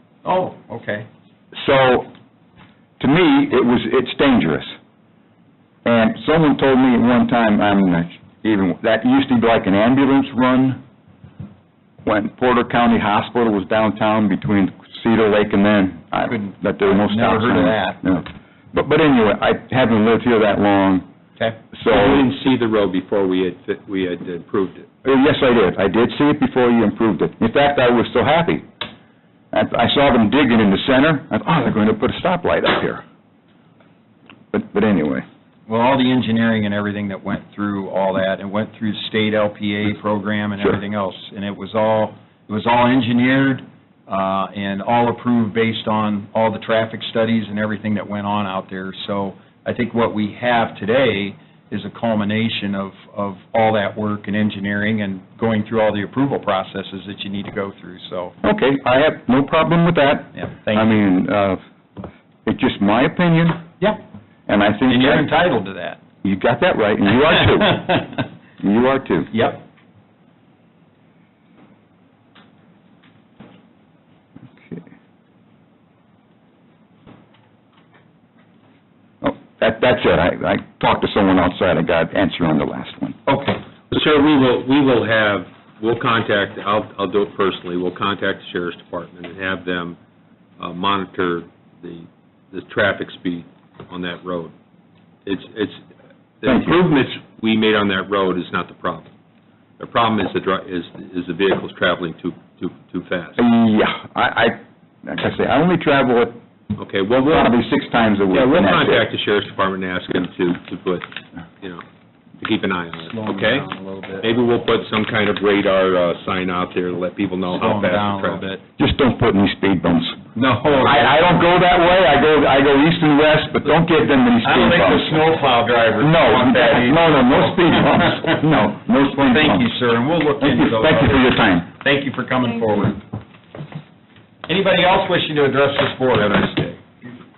Oh, okay. so, to me, it was, it's dangerous. And someone told me one time, I'm not even, that used to be like an ambulance run when Porter County Hospital was downtown between Cedar Lake and then, I, Couldn't- that there were no never stop signs. heard of that. No. But, but anyway, I haven't lived here that long, Okay. so... We didn't see the road before we had, fi- we had approved it. Uh, Yes, I did. I did see it before you improved it. In fact, I was so happy. I I saw them digging in the center, I thought, oh, they're going to put a stoplight up here. But, but anyway, Well, all the engineering and everything that went through all that, and went through state LPA program and Sure. everything else, and it was all, it was all engineered, uh, and all approved based on all the traffic studies and everything that went on out there. So I think what we have today is a culmination of, of all that work and engineering and going through all the approval processes that you need to go through, so, okay, I have no problem with that. yeah, thank I you. mean, uh, it's just my opinion, Yeah, and I think... and you're that- entitled to that. You got that right, and you are too. You are too. Yep. Okay. Oh, that, that's it. I, I talked to someone outside, I got an answer on the last one. Okay. Sir, we will, we will have, we'll contact, I'll, I'll do it personally, we'll contact the sheriff's department and have them uh, monitor the, the traffic speed on that road. It's, it's, the Thank you. improvements we made on that road is not the problem. The problem is the, dri- is, is the vehicles traveling too, too, too fast. Yeah, I, I, like I say, I only travel it Okay, well, we'll, probably six times a week. yeah, we'll and that's it. contact the sheriff's department and ask them to, to put, you know, to keep an eye on it, Slowing okay? down a little bit. Maybe we'll put some kind of radar uh, sign out there to let people know how Slowing down a fast the little traffic. bit. Just don't put any speed bumps. No. I, I don't go that way, I go, I go east and west, but don't give them any I don't speed think the bumps. snowplow drivers No, want that either. no, no, no speed bumps, no, no speed bumps. Thank you, sir, and we'll look Thank you, into those. thank you for your time. Thank you for coming forward. Anybody else wishing to address this board on this day?